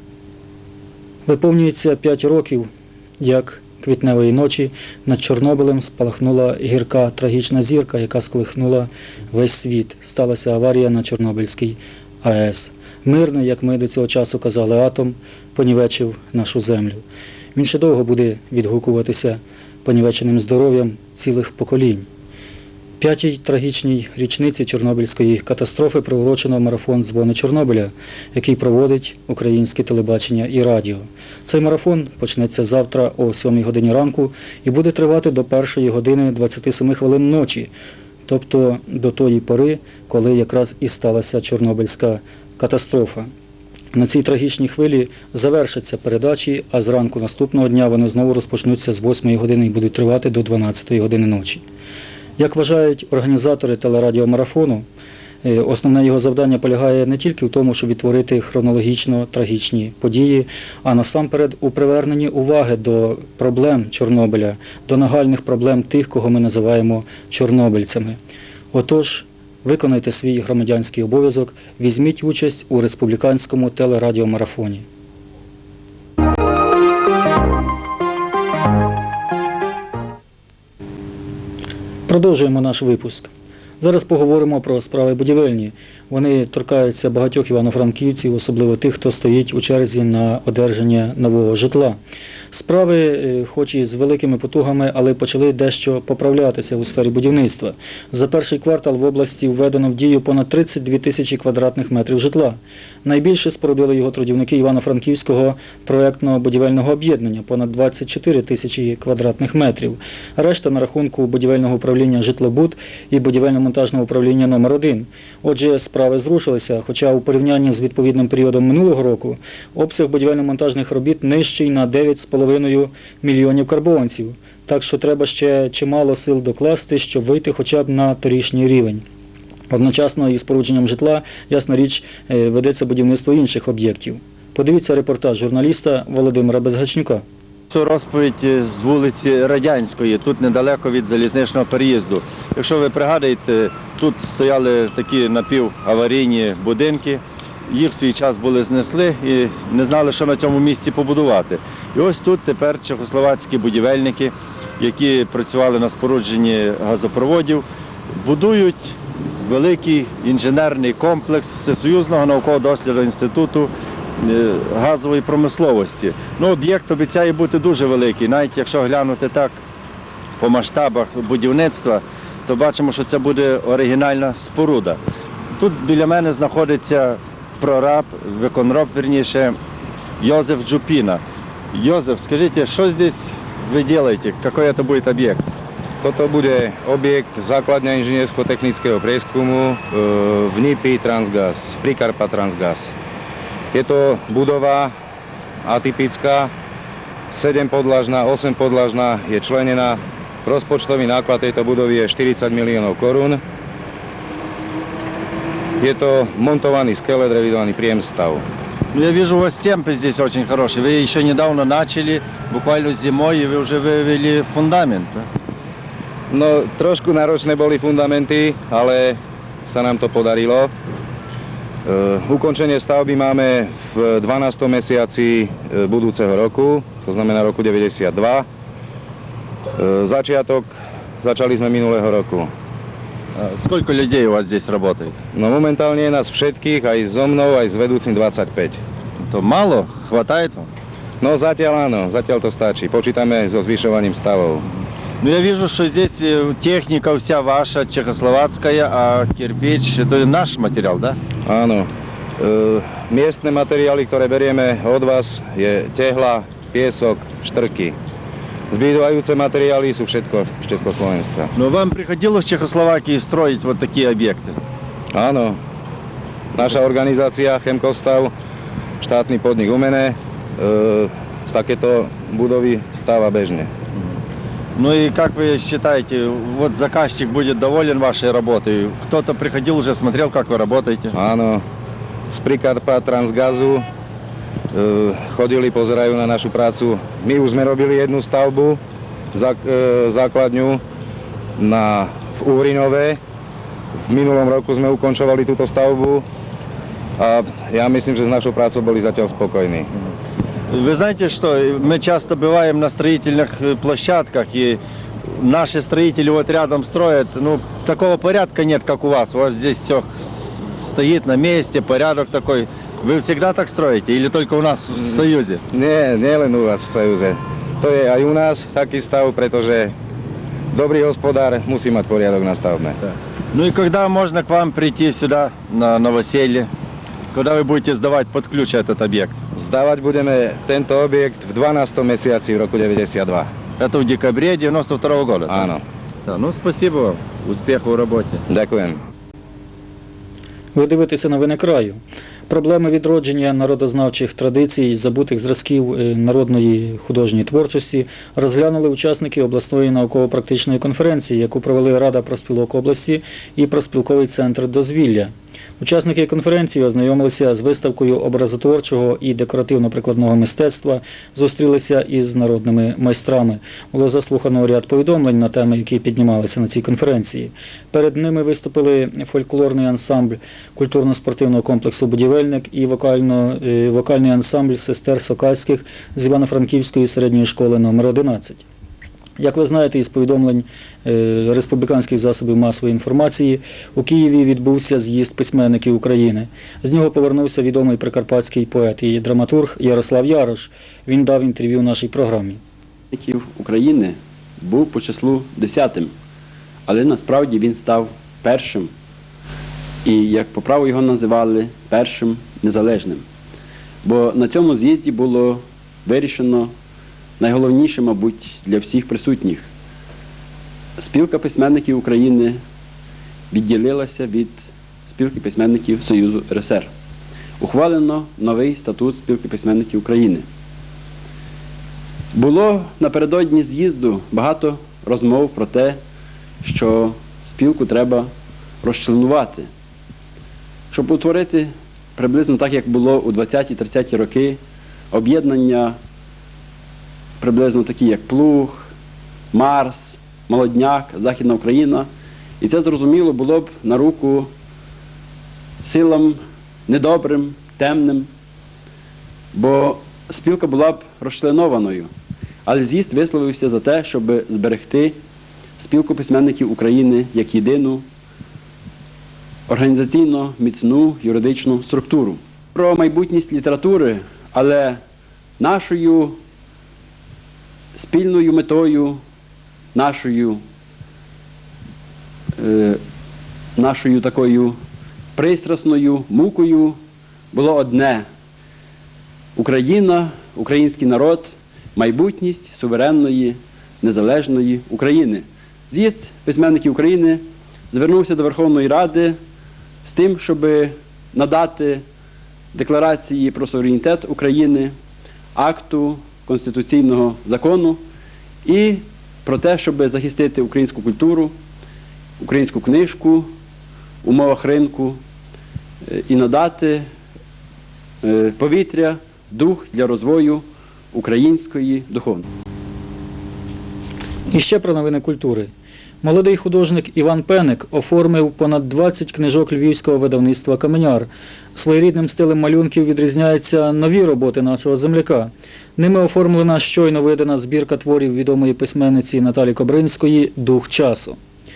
Виповнюється 5 років, як квітневої ночі над Чорнобилем спалахнула гірка трагічна зірка, яка сколихнула весь світ. Сталася аварія на Чорнобильській АЕС. Мирний, як ми до цього часу казали, атом понівечив нашу землю. Він ще довго буде відгукуватися понівеченим здоров'ям цілих поколінь. П'ятій трагічній річниці Чорнобильської катастрофи приурочено марафон Дзвони Чорнобиля, який проводить українське телебачення і радіо. Цей марафон почнеться завтра о 7 годині ранку і буде тривати до першої години 27 хвилин ночі, тобто до тої пори, коли якраз і сталася Чорнобильська катастрофа. На цій трагічній хвилі завершаться передачі, а зранку наступного дня вони знову розпочнуться з 8 години і будуть тривати до 12 години ночі. Як вважають організатори телерадіомарафону, е, основне його завдання полягає не тільки в тому, щоб відтворити хронологічно трагічні події, а насамперед у приверненні уваги до проблем Чорнобиля, до нагальних проблем тих, кого ми називаємо чорнобильцями. Отож, виконайте свій громадянський обов'язок, візьміть участь у республіканському телерадіомарафоні. Продовжуємо наш випуск. Зараз поговоримо про справи будівельні. Вони торкаються багатьох івано-франківців, особливо тих, хто стоїть у черзі на одержання нового житла. Справи, е, хоч і з великими потугами, але почали дещо поправлятися у сфері будівництва. За перший квартал в області введено в дію понад 32 тисячі квадратних метрів житла. Найбільше спорудили його трудівники Івано-Франківського проектного будівельного об'єднання понад 24 тисячі квадратних метрів. Решта на рахунку будівельного управління Житлобуд і будівельно-монтажного управління номер 1 Отже, справи зрушилися, хоча у порівнянні з відповідним періодом минулого року обсяг будівельно-монтажних робіт нижчий на 9,5 мільйонів карбованців. Так що треба ще чимало сил докласти, щоб вийти хоча б на торішній рівень. Одночасно із спорудженням житла, ясна річ, е, ведеться будівництво інших об'єктів. Подивіться репортаж журналіста Володимира Безгачнюка. Цю розповідь е, з вулиці Радянської, тут недалеко від залізничного переїзду. Якщо ви пригадуєте, тут стояли такі напіваварійні будинки, їх в свій час були знесли і не знали, що на цьому місці побудувати. І ось тут тепер чехословацькі будівельники, які працювали на спорудженні газопроводів, будують великий інженерний комплекс Всесоюзного науково-дослідного інституту е, газової промисловості. Ну, об'єкт обіцяє бути дуже великий, навіть якщо глянути так по масштабах будівництва, то бачимо, що це буде оригінальна споруда. Тут біля мене знаходиться прораб, виконроб, верніше, Йозеф Джупіна. Йозеф, скажіть, що здесь ви робите? Який це буде об'єкт? Toto bude objekt základňa inžiniersko-technického prieskumu v NIPI Transgas, Prikarpa Transgas. Je to budova atypická, 7 podlažná, 8 podlažná, je členená. Rozpočtový náklad tejto budovy je 40 miliónov korún. Je to montovaný skelet, revidovaný приемстав. Я вижу, у вас темпы здесь очень хорошие. Вы еще недавно начали, буквально зимой, и вы уже вывели фундамент. No, trošku náročné boli fundamenty, ale sa nám to podarilo. Eh, ukončenie stavby máme v 12. mesiaci eh, budúceho roku, to znamená roku 92. Eh, začiatok začali sme minulého roku. Koľko ľudí u vás здесь работает? No momentálne je nás všetkých, aj so mnou, aj s vedúcim 25. To málo? Chvatá to? No zatiaľ áno, zatiaľ to stačí. Počítame so zvyšovaním stavov. Ну, я вижу, что здесь э, техника вся ваша, чехословацкая, а кирпич, это наш материал, да? Áno. E, miestne materiály, ktoré berieme od vás, je tehla, piesok, štrky. Zbývajúce materiály sú všetko z Československa. No vám prichodilo v Čechoslovákii strojiť вот такие объекты? Áno. Naša organizácia Chemkostav, štátny podnik Umene, e, takéto budovy stáva bežne. Ну и как вы считаете, вот заказчик будет доволен вашей работой? Кто-то приходил уже, смотрел, как вы работаете? Áno. Z Prikarpa Transgazu e, chodili, pozerajú na našu prácu. My už sme robili jednu stavbu, zák- e, základňu. na, v Uhrinove. V minulom roku sme ukončovali túto stavbu a ja myslím, že s našou prácou boli zatiaľ spokojní. Вы знаете, что мы часто бываем на строительных э, площадках, и наши строители вот рядом строят, ну, такого порядка нет, как у вас. У вас здесь все стоит на месте, порядок такой. Вы всегда так строите или только у нас в Союзе? Nie, nie len u vás v Sajuze. To je aj u nás taký stav, pretože dobrý hospodár musí mať poriadok na stavbe. Ну и когда можно к вам прийти сюда, на новоселье? Когда вы будете сдавать под ключ этот объект? Zdávať budeme tento objekt v 12. mesiaci v roku 92. Это в декабре 92 года? так? Áno, Да, ну спасибо вам. Успехов в работе. ďakujem. Ви дивитеся новини краю. Проблеми відродження народознавчих традицій, і забутих зразків народної художньої творчості розглянули учасники обласної науково-практичної конференції, яку провели Рада проспілок області і проспілковий центр дозвілля. Учасники конференції ознайомилися з виставкою образотворчого і декоративно-прикладного мистецтва, зустрілися із народними майстрами. Було заслухано ряд повідомлень на теми, які піднімалися на цій конференції. Перед ними виступили фольклорний ансамбль культурно-спортивного комплексу Будівельник і е, вокальний ансамбль сестер Сокальських з Івано-Франківської середньої школи номер 11. Як ви знаєте, із повідомлень е, республіканських засобів масової інформації у Києві відбувся з'їзд письменників України. З нього повернувся відомий прикарпатський поет і драматург Ярослав Ярош. Він дав інтерв'ю нашій програмі. України був по числу десятим, але насправді він став першим. І, як по праву його називали, першим незалежним. Бо на цьому з'їзді було вирішено найголовніше, мабуть, для всіх присутніх. Спілка письменників України відділилася від спілки письменників Союзу РСР. Ухвалено новий статут спілки письменників України. Було напередодні з'їзду багато розмов про те, що спілку треба розчленувати, щоб утворити приблизно так, як було у 20-30 роки, об'єднання приблизно такі, як Плуг, Марс, Молодняк, Західна Україна. І це зрозуміло було б на руку силам недобрим, темним, бо спілка була б розчленованою. Але з'їзд висловився за те, щоб зберегти спілку письменників України як єдину організаційно міцну юридичну структуру. Про майбутність літератури, але нашою спільною метою, нашою, е, нашою такою пристрасною мукою було одне Україна, український народ, майбутність суверенної, незалежної України. З'їзд письменників України звернувся до Верховної Ради з тим, щоб надати декларації про суверенітет України, акту конституційного закону і про те, щоб захистити українську культуру, українську книжку в умовах ринку е, і надати е, повітря, дух для розвою української духовності. І ще про новини культури. Молодий художник Іван Пеник оформив понад 20 книжок львівського видавництва Каменяр. Своєрідним стилем малюнків відрізняються нові роботи нашого земляка. Ними оформлена щойно видана збірка творів відомої письменниці Наталі Кобринської Дух часу.